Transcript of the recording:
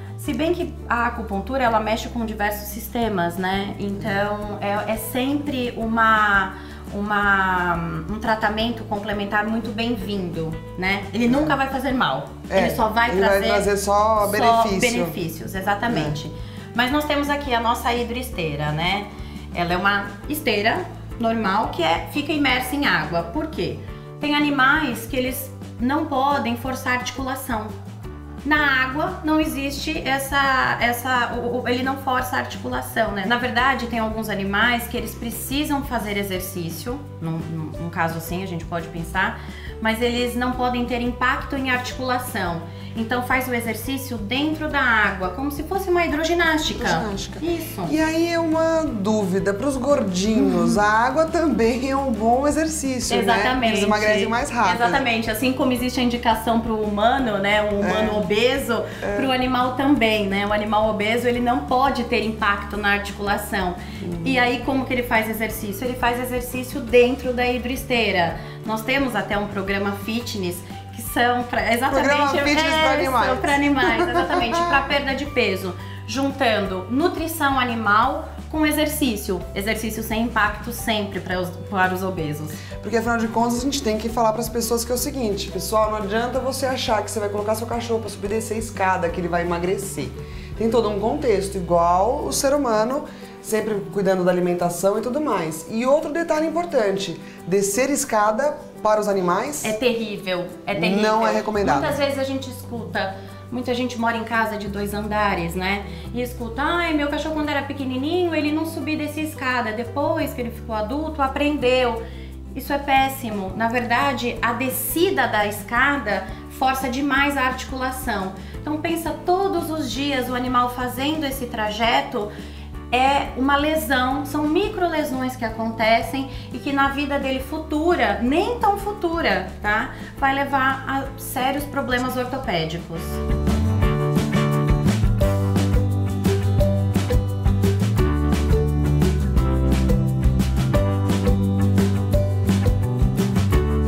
Se bem que a acupuntura ela mexe com diversos sistemas, né? Então é, é sempre uma uma, um tratamento complementar muito bem-vindo, né? Ele nunca vai fazer mal, é, ele só vai ele trazer, vai trazer só, só benefícios, exatamente. É. Mas nós temos aqui a nossa hidroesteira, né? Ela é uma esteira normal que é, fica imersa em água. Por quê? Tem animais que eles não podem forçar articulação. Na água não existe essa, essa, ele não força a articulação, né? Na verdade, tem alguns animais que eles precisam fazer exercício, num, num caso assim a gente pode pensar, mas eles não podem ter impacto em articulação. Então faz o exercício dentro da água, como se fosse uma hidroginástica. Hidroginástica. Isso. E aí é uma dúvida para os gordinhos. A água também é um bom exercício, Exatamente. né? Eles emagrecem mais rápido. Exatamente. Assim como existe a indicação para o humano, né, um humano é. obeso, é. para o animal também, né? O animal obeso ele não pode ter impacto na articulação. Uhum. E aí como que ele faz exercício? Ele faz exercício dentro da hidroesteira. Nós temos até um programa fitness pra, exatamente para animais, para animais, exatamente para perda de peso, juntando nutrição animal com exercício, exercício sem impacto sempre para os, para os obesos. Porque afinal de contas a gente tem que falar para as pessoas que é o seguinte, pessoal, não adianta você achar que você vai colocar seu cachorro para subir descer a escada que ele vai emagrecer. Tem todo um contexto, igual o ser humano sempre cuidando da alimentação e tudo mais. E outro detalhe importante: descer escada para os animais é terrível, é terrível. Não é recomendado. Muitas vezes a gente escuta, muita gente mora em casa de dois andares, né? E escuta, ai, meu cachorro quando era pequenininho, ele não subia dessa escada. Depois que ele ficou adulto, aprendeu. Isso é péssimo. Na verdade, a descida da escada força demais a articulação. Então pensa todos os dias o animal fazendo esse trajeto é uma lesão, são micro lesões que acontecem e que na vida dele futura, nem tão futura, tá? Vai levar a sérios problemas ortopédicos.